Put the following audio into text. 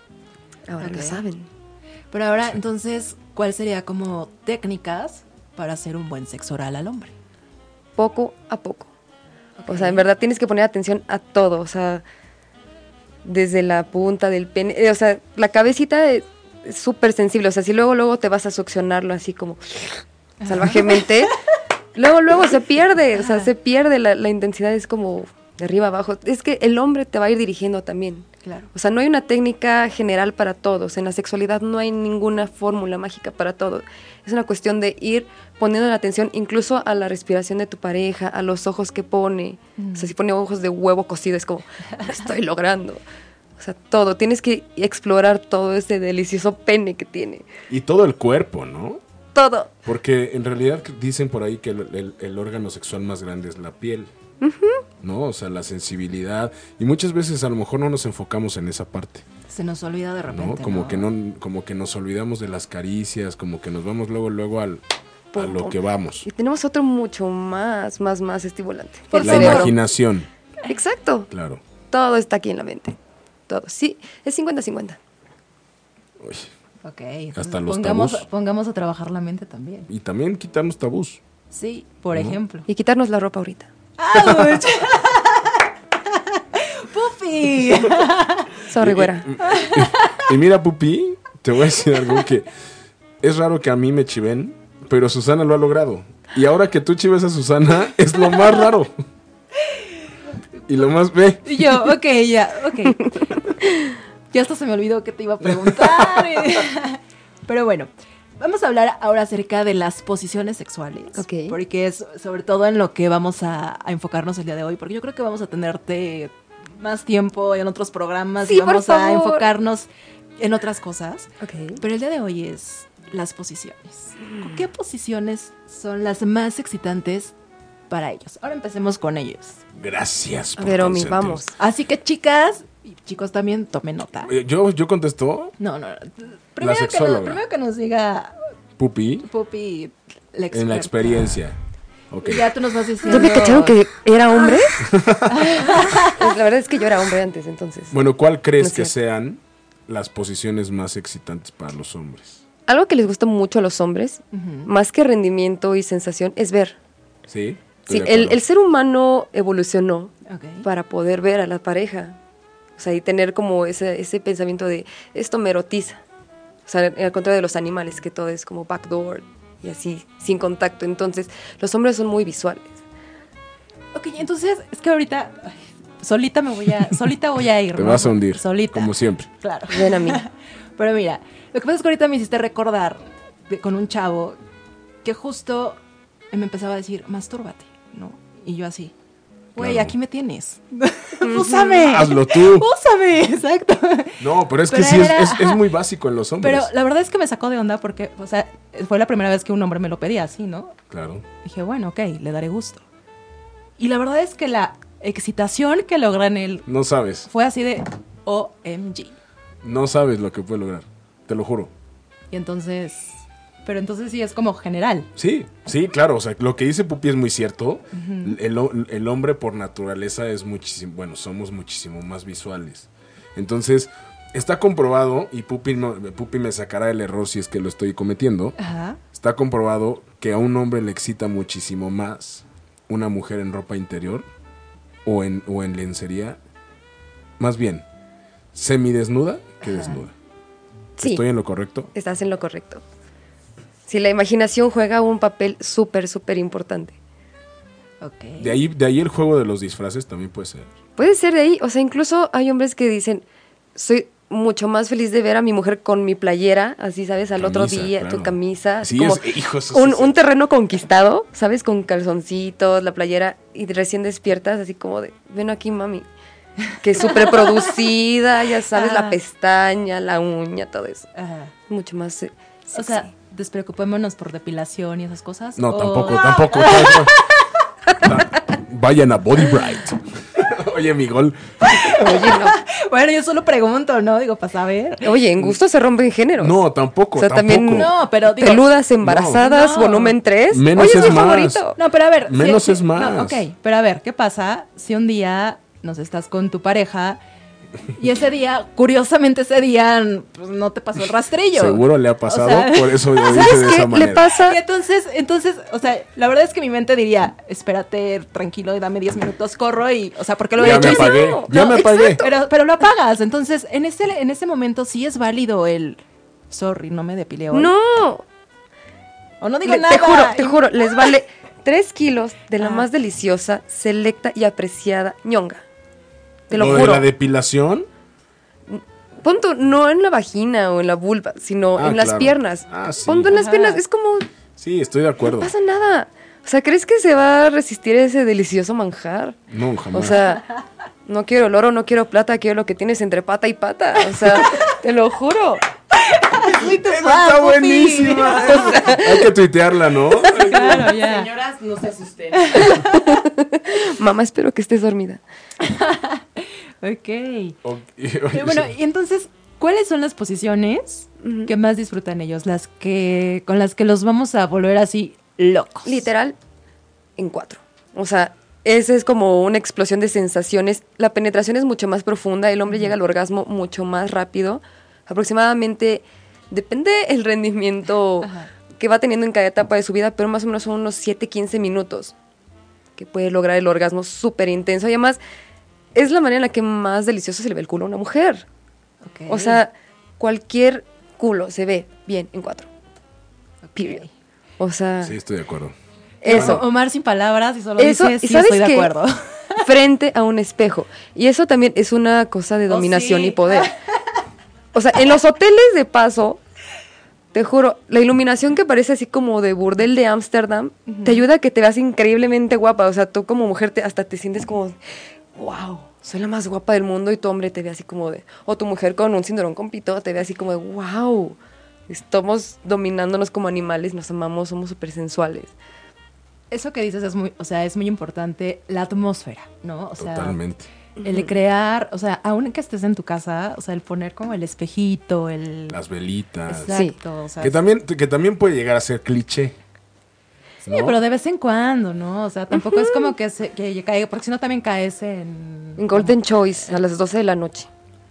Ahora Ok. lo saben. Pero ahora, entonces, ¿cuál sería como técnicas para hacer un buen sexo oral al hombre? poco a poco. O sea, en verdad tienes que poner atención a todo, o sea, desde la punta del pene, eh, o sea, la cabecita es es súper sensible, o sea, si luego luego te vas a succionarlo así como salvajemente, luego luego se pierde, o sea, se pierde la, la intensidad, es como de arriba abajo, es que el hombre te va a ir dirigiendo también. Claro. O sea, no hay una técnica general para todos. En la sexualidad no hay ninguna fórmula mágica para todos. Es una cuestión de ir poniendo la atención incluso a la respiración de tu pareja, a los ojos que pone. O sea, si pone ojos de huevo cocido, es como, lo estoy logrando. O sea, todo. Tienes que explorar todo ese delicioso pene que tiene. Y todo el cuerpo, ¿no? Todo. Porque en realidad dicen por ahí que el, el- el órgano sexual más grande es la piel. ¿No? O sea, la sensibilidad. Y muchas veces a lo mejor no nos enfocamos en esa parte, Se nos olvida de ¿no? repente. como que no, como que nos olvidamos de las caricias, como que nos vamos luego, luego al, a Pum, lo pum. que vamos. Y tenemos otro mucho más, más, más estimulante. Por El la favor. cerebro. imaginación, Exacto. claro. Todo está aquí en la mente. Todo. Sí, es 50-50. Uy, Ok, entonces Hasta los pongamos, tabús. pongamos a trabajar la mente también. Y también quitarnos tabús. Sí, por ejemplo. Y quitarnos la ropa ahorita. ¡Auch! ¡Puffy! Sorry, güera. Y mira, Pupi, te voy a decir algo que es raro que a mí me chiven, pero Susana lo ha logrado. Y ahora que tú chives a Susana, es lo más raro. Y lo más ve. Y yo, ok, ya, ok. Ya hasta se me olvidó que te iba a preguntar. Pero bueno, vamos a hablar ahora acerca de las posiciones sexuales. Ok. Porque es sobre todo en lo que vamos a, a enfocarnos el día de hoy. Porque yo creo que vamos a tenerte más tiempo en otros programas y Sí, por vamos a favor. enfocarnos en otras cosas. Ok. Pero el día de hoy es las posiciones. Mm. ¿Qué posiciones son las más excitantes para ellos? Ahora empecemos con ellos. Gracias. A por ver, Omi, consentirnos. vamos. Así que chicas y chicos también tomen nota. Eh, Yo, yo contesto, No, no, no. Primero, que nos, sexóloga. primero que nos diga Pupi, Pupi la experta. en la experiencia. Ok. Y ya tú nos vas diciendo. ¿Ya me cacharon que era hombre? Pues la verdad es que yo era hombre antes, entonces. Bueno, ¿cuál crees No es que cierto. sean las posiciones más excitantes para los hombres? Algo que les gusta mucho a los hombres, más que rendimiento y sensación, es ver. ¿Sí? Estoy Sí, de el, acuerdo. el ser humano evolucionó Ok. para poder ver a la pareja. O sea, y tener como ese, ese pensamiento de esto me erotiza. O sea, al contrario de los animales, que todo es como backdoor y así, sin contacto. Entonces, los hombres son muy visuales. Ok, entonces es que ahorita ay, solita me voy a solita voy a ir. Te ¿no? vas a hundir. Solita. Como siempre. Claro. Ven a mí. Pero mira, lo que pasa es que ahorita me hiciste recordar de- con un chavo que justo me empezaba a decir, mastúrbate, ¿no? Y yo así, Güey, Claro. aquí me tienes. Úsame. Hazlo tú. Úsame, exacto. No, pero es que Pero sí, es, era- es- es muy básico en los hombres. Pero la verdad es que me sacó de onda porque, o sea, fue la primera vez que un hombre me lo pedía así, ¿no? Claro. Dije, bueno, ok, le daré gusto. Y la verdad es que la excitación que logré en él No sabes. fue así de OMG. No sabes lo que puede lograr. Te lo juro. Y entonces, pero entonces sí es como general. Sí, sí, claro. O sea, lo que dice Pupi es muy cierto. el, ho- el hombre por naturaleza es muchísimo, bueno, somos muchísimo más visuales. Entonces, está comprobado, y Pupi, no- Pupi me sacará el error si es que lo estoy cometiendo, Ajá. está comprobado que a un hombre le excita muchísimo más una mujer en ropa interior o en, o en lencería. Más bien, semidesnuda que desnuda. Sí. ¿Estoy en lo correcto? Estás en lo correcto. Si la imaginación juega un papel súper, súper importante. Ok. De ahí, de ahí el juego de los disfraces también puede ser. Puede ser de ahí, o sea, incluso hay hombres que dicen, soy mucho más feliz de ver a mi mujer con mi playera, así, ¿sabes? Al otro Camisa, día, claro. tu camisa, así Sí, como es- eh, hijo, eso sí un, es- un terreno conquistado, ¿sabes? Con calzoncitos, la playera, y de- recién despiertas, así como de, ven aquí, mami, que es súper producida, ya sabes, Ah. la pestaña, la uña, todo eso. Ajá. Mucho más... eh, O sexy. sea, despreocupémonos por depilación y esas cosas. No, Oh. o- ¡Ah! tampoco, tampoco. tampoco. Ta- Vayan a Body Bright. Oye, mi gol. Oye, no. Bueno, yo solo pregunto, ¿no? Digo, para saber. Oye, en gusto se rompen géneros. Mm. No, tampoco. O sea, también tampoco. No, pero digo- peludas, embarazadas, No. volumen 3. Menos Oye, es, es mi más. favorito. No, pero a ver. Menos es no, más. ok, pero a ver, ¿qué pasa si un día nos estás con tu pareja y ese día, curiosamente ese día, pues, no te pasó el rastrillo? Seguro le ha pasado, O sea, por eso lo dice de ¿Sabes esa qué le manera. pasa? Y entonces, entonces, o sea, la verdad es que mi mente diría, espérate, tranquilo, y dame 10 minutos, corro y, o sea, porque lo he Ya hecho me así. apagué. no, Ya no, me apagué. exacto. Pero, pero lo apagas. Entonces, en ese, en ese momento sí es válido el. Sorry, no me depilé hoy. No. O no digo Le- nada. te juro, te Y- juro, les vale 3 kilos de la Ah. más deliciosa, selecta y apreciada ñonga. Te lo, Lo de juro. la depilación. Pon tu- no en la vagina o en la vulva, sino Ah, en las claro. piernas. Ah, sí. Pon tú en las Ajá. piernas, es como, Sí, estoy de acuerdo. no pasa nada. O sea, ¿crees que se va a resistir a ese delicioso manjar? No, jamás. O sea, no quiero el oro, no quiero plata, quiero lo que tienes entre pata y pata. O sea, te lo juro. Soy tu Esa fan, está ah, Pupi. buenísima. Hay que tuitearla, ¿no? Claro, ya. Señoras, no se asusten. Mamá, espero que estés dormida. Ok. Ok, Pero bueno, y entonces, ¿cuáles son las posiciones Ujú. que más disfrutan ellos? Las que. con las que los vamos a volver así locos. Literal, en cuatro. O sea, esa es como una explosión de sensaciones. La penetración es mucho más profunda, el hombre llega al orgasmo mucho más rápido. Aproximadamente, depende el rendimiento Ajá. que va teniendo en cada etapa de su vida, pero más o menos son unos 7, 15 minutos que puede lograr el orgasmo súper intenso. Y además, es la manera en la que más delicioso se le ve el culo a una mujer. Ok. O sea, cualquier culo se ve bien en cuatro. Period. O sea, Sí, estoy de acuerdo. eso. Omar sin palabras y solo Eso, dice, ¿y sí, sabes estoy de qué? acuerdo. frente a un espejo. Y eso también es una cosa de Oh, dominación sí. y poder. O sea, en los hoteles de paso, te juro, la iluminación que parece así como de burdel de Ámsterdam, te ayuda a que te veas increíblemente guapa. O sea, tú como mujer te- hasta te sientes como, wow, soy la más guapa del mundo y tu hombre te ve así como de, o tu mujer con un cinturón con pito te ve así como de, wow, estamos dominándonos como animales, nos amamos, somos súper sensuales. Eso que dices es muy, o sea, es muy importante la atmósfera, ¿no? O sea, Totalmente. El de crear, o sea, aún que estés en tu casa, o sea, el poner como el espejito, el. Las velitas. Exacto, o sea. Que también, que también puede llegar a ser cliché. sí, ¿no? pero de vez en cuando, ¿no? O sea, tampoco es como que, se, que caiga, porque si no también caes en. En Golden Choice, a las 12 de la noche.